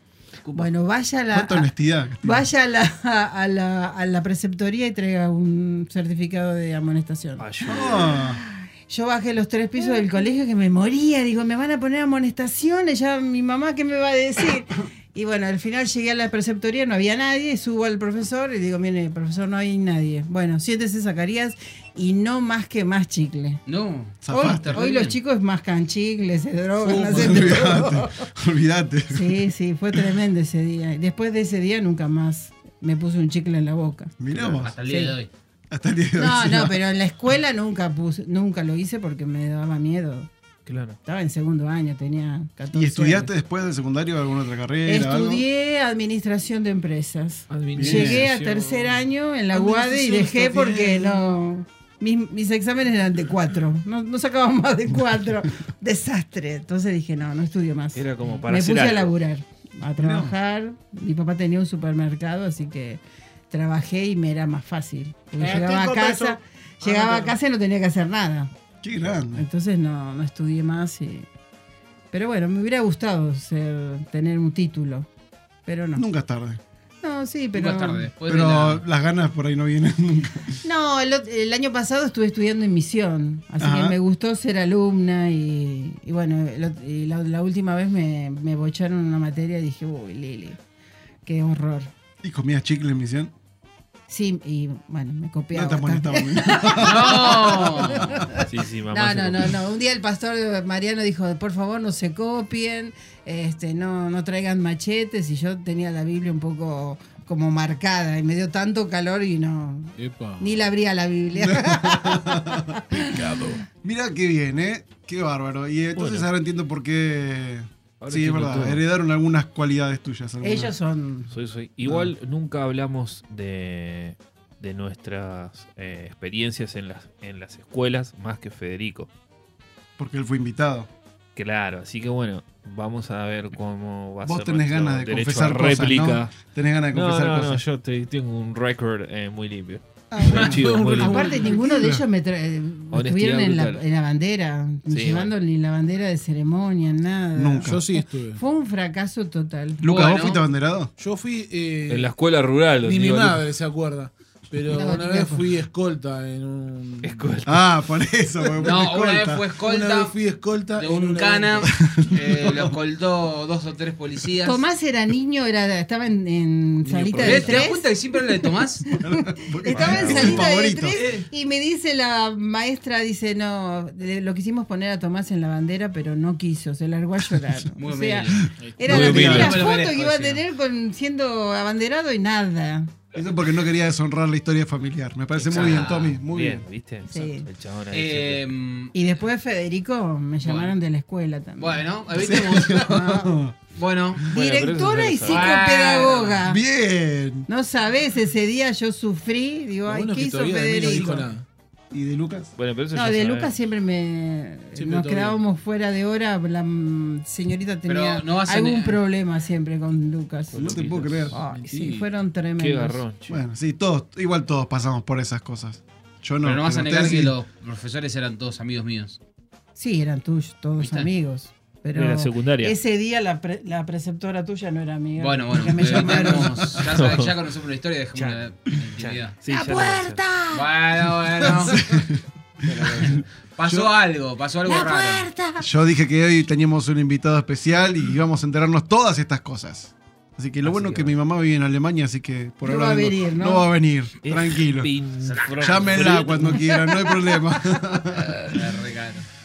Bueno, vaya a la... Cuánta a- honestidad. Vaya a la, a, la, a la preceptoría y traiga un certificado de amonestación. Ah. Yo bajé los tres pisos del colegio que me moría. Digo, me van a poner amonestaciones. Ya mi mamá, ¿qué me va a decir? Y bueno, al final llegué a la preceptoría, no había nadie. Subo al profesor y digo, mire, profesor, no hay nadie. Bueno, siéntese, Zacarías, y no más que más chicle. No, Hoy, zafaste, re hoy los bien. chicos mascan chicle, se drogan, Fuman, hacen de todo. Olvídate. Olvídate. Sí, sí, fue tremendo ese día. Y Después de ese día nunca más me puse un chicle en la boca. Mirá vos. Hasta el día de hoy. Hasta el día de hoy. No, sí, no, pero en la escuela nunca puse, nunca lo hice porque me daba miedo. Claro. Estaba en segundo año, tenía 14 ¿Y estudiaste años. después del secundario alguna otra carrera? algo? Estudié administración de Ah, empresas. Administración. Llegué a tercer año en la UADE y Administración dejé está porque bien. no. Mis, mis exámenes eran de cuatro. No, no sacaba más de cuatro. Desastre. Entonces dije, no, no estudio más. Era como para Me hacer puse a algo. laburar, a trabajar. Mi papá tenía un supermercado, así que trabajé y me era más fácil. Porque Eh, llegaba a cinco casa, pesos. llegaba Ah, a claro. casa y no tenía que hacer nada. Qué grande. Entonces no, no estudié más y. Pero bueno, me hubiera gustado ser- tener un título. Pero no. Nunca es tarde. No, sí, pero. es tarde. Después de pero la- las ganas por ahí no vienen nunca. No, el, ot- el año pasado estuve estudiando en misión, así Ajá. que me gustó ser alumna y, y bueno, el ot- y la, la última vez me, me bocharon una materia y dije, uy, Lili, qué horror. ¿Y comías chicle en misión? Sí, y bueno, me copiaba. No te bastante. molestaba, ¿no? Sí, sí, mamá No, se no, no, copió. no. Un día el pastor Mariano dijo, por favor, no se copien, este, no, no traigan machetes. Y yo tenía la Biblia un poco como marcada y me dio tanto calor y no, Epa. ni la abría la Biblia. Mira qué bien, ¿eh? Qué bárbaro. Y entonces Bueno. ahora entiendo por qué. Ahora sí, es entiendo verdad. todo. Heredaron algunas cualidades tuyas. algunas. Ellos son. Soy, soy. Igual nunca hablamos de, de nuestras eh, experiencias en las, en las escuelas más que Federico. Porque él fue invitado. Claro, así que bueno, vamos a ver cómo va a Vos ser. tenés nuestro ganas de derecho confesar a cosas, réplica. ¿no? Tenés ganas de No, confesar no, no, cosas. yo te- tengo un récord eh, muy limpio. Ah, Muy bueno. chido, muy limpio. Aparte, ninguno de ellos me, tra- eh, me Honestidad estuvieron en la, brutal. en la bandera, Sí, llevando ni la bandera de ceremonia, nada. Nunca. Yo sí estuve. Fue un fracaso total. Lucas, ¿vos fuiste abanderado? Yo fui. eh, En la escuela rural, lo Ni mi digo, madre se acuerda. Pero No, una ni vez loco. fui escolta en un. Escolta. Ah, por eso, porque fuiste No, una vez escolta. fue escolta. Una vez fui escolta. De en un una cana. venta. eh, lo escoltó dos o tres policías. Tomás era niño, era, estaba en, en salita de ¿Ves? Eh, ¿Te das tres. cuenta que siempre habla de Tomás? Estaba en Es el salida de favorito. tres y me dice la maestra, dice, no, de- lo quisimos poner a Tomás en la bandera, pero no quiso, se largó a llorar. Muy o sea, humilde. era Muy la humilde. primera Me lo foto merezco, que iba a decía. tener con siendo abanderado y nada. Eso porque no quería deshonrar la historia familiar. Me parece muy bien, Exacto. Tommy. Muy bien. ¿viste? Sí. El chabón ahí. Eh, Y después Federico me llamaron de la escuela también. bueno, evitemos. No, Bueno. Directora y psicopedagoga. Ah, Bien. No sabes, ese día yo sufrí, digo, ay, ¿qué hizo Federico? ¿Y de Lucas? Bueno, pero eso No, ya de sabe. Lucas siempre me nos Siempre todo bien. quedábamos fuera de hora, la mm, señorita Pero tenía no vas a algún ne- problema siempre con Lucas. No te puedo creer. Ay, sí, fueron tremendos. Bueno, sí, todos, igual todos pasamos por esas cosas. Yo no. pero no vas a negar ustedes que sí. los profesores eran todos amigos míos. Sí, eran tuyos, todos amigos. Pero Era secundaria. Ese día la, pre- la preceptora tuya no era amiga. Bueno, bueno, porque me eh, llamaron. tenemos- ya, sabes- ya conocemos la historia, dejemos la la intimidad. ¡La ya puerta! Bueno, bueno. pasó algo, pasó algo raro. Yo dije que hoy teníamos un invitado especial y íbamos a enterarnos todas estas cosas. Así que lo bueno que mi mamá vive en Alemania, así que por No ahora va a vengo- venir, ¿no? va a venir, Es tranquilo. pin- Llámenla cuando quieran, no hay problema. La regalo.